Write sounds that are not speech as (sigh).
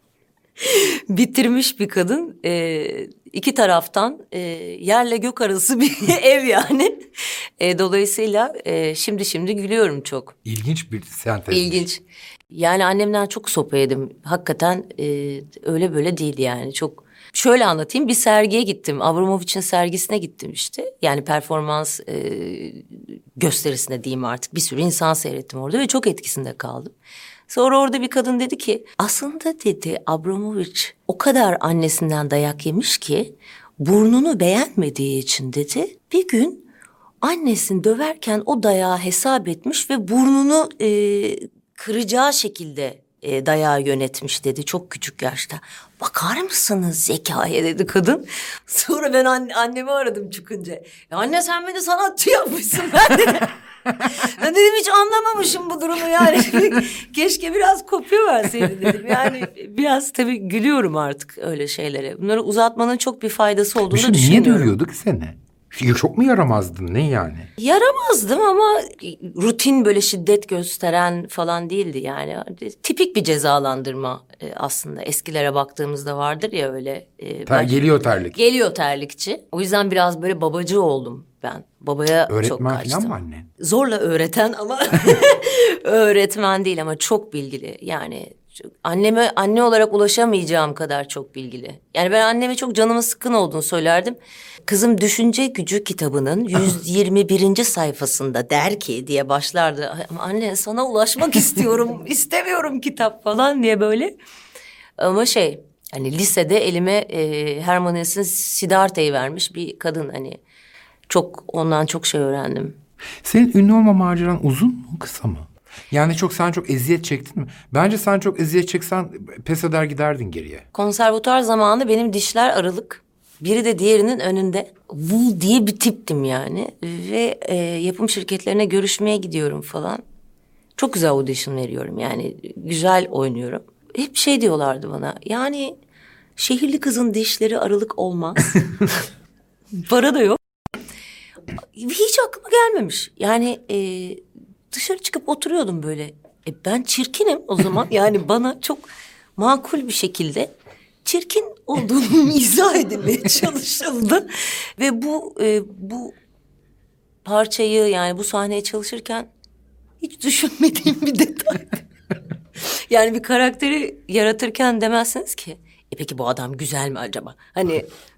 (laughs) bitirmiş bir kadın. Ee, iki taraftan e, yerle gök arası bir (laughs) ev yani. E, dolayısıyla e, şimdi şimdi gülüyorum çok. İlginç bir sentez. İlginç. Yani annemden çok sopa yedim. Hakikaten e, öyle böyle değil yani. Çok Şöyle anlatayım bir sergiye gittim. Abramovich'in sergisine gittim işte. Yani performans e, gösterisine diyeyim artık. Bir sürü insan seyrettim orada ve çok etkisinde kaldım. Sonra orada bir kadın dedi ki aslında dedi Abramovich o kadar annesinden dayak yemiş ki burnunu beğenmediği için dedi bir gün annesini döverken o dayağı hesap etmiş ve burnunu e, kıracağı şekilde e, dayağı yönetmiş dedi çok küçük yaşta. Bakar mısınız zekaya dedi kadın. (laughs) Sonra ben anne, annemi aradım çıkınca. Ya anne sen beni sanatçı yapmışsın (laughs) ben de. ben dedim hiç anlamamışım bu durumu yani. (laughs) Keşke biraz kopya verseydin dedim. Yani biraz tabii gülüyorum artık öyle şeylere. Bunları uzatmanın çok bir faydası olduğunu Bir şey niye düşünüyorum. dövüyorduk seni? Çok mu yaramazdın ne yani? Yaramazdım ama rutin böyle şiddet gösteren falan değildi yani. Tipik bir cezalandırma e, aslında. Eskilere baktığımızda vardır ya öyle. e, Ter, geliyor terlik. Geliyor terlikçi. O yüzden biraz böyle babacı oldum ben. Babaya çok Öğretmen kaçtım. falan mı annen? Zorla öğreten ama (laughs) öğretmen değil ama çok bilgili. Yani çok- anneme anne olarak ulaşamayacağım kadar çok bilgili. Yani ben anneme çok canımın sıkkın olduğunu söylerdim. Kızım Düşünce Gücü kitabının (laughs) 121. sayfasında der ki diye başlardı. "Ay, Ama anne sana ulaşmak (laughs) istiyorum, istemiyorum kitap falan diye böyle. Ama şey hani lisede elime e, Herman Hesse'in Siddhartha'yı vermiş bir kadın hani. Çok ondan çok şey öğrendim. Senin ünlü olma maceran uzun mu kısa mı? Yani çok sen çok eziyet çektin mi? Bence sen çok eziyet çeksen pes eder giderdin geriye. Konservatuar zamanı benim dişler aralık. Biri de diğerinin önünde. Bu diye bir tiptim yani. Ve e, yapım şirketlerine görüşmeye gidiyorum falan. Çok güzel audition veriyorum yani. Güzel oynuyorum. Hep şey diyorlardı bana. Yani şehirli kızın dişleri aralık olmaz. (laughs) Para da yok. Hiç aklıma gelmemiş. Yani e, dışarı çıkıp oturuyordum böyle. E, ben çirkinim o zaman. Yani bana çok makul bir şekilde çirkin olduğunu (laughs) izah edilmeye (laughs) çalışıldı. Ve bu e, bu parçayı yani bu sahneye çalışırken hiç düşünmediğim bir detay. (laughs) yani bir karakteri yaratırken demezsiniz ki e peki bu adam güzel mi acaba? Hani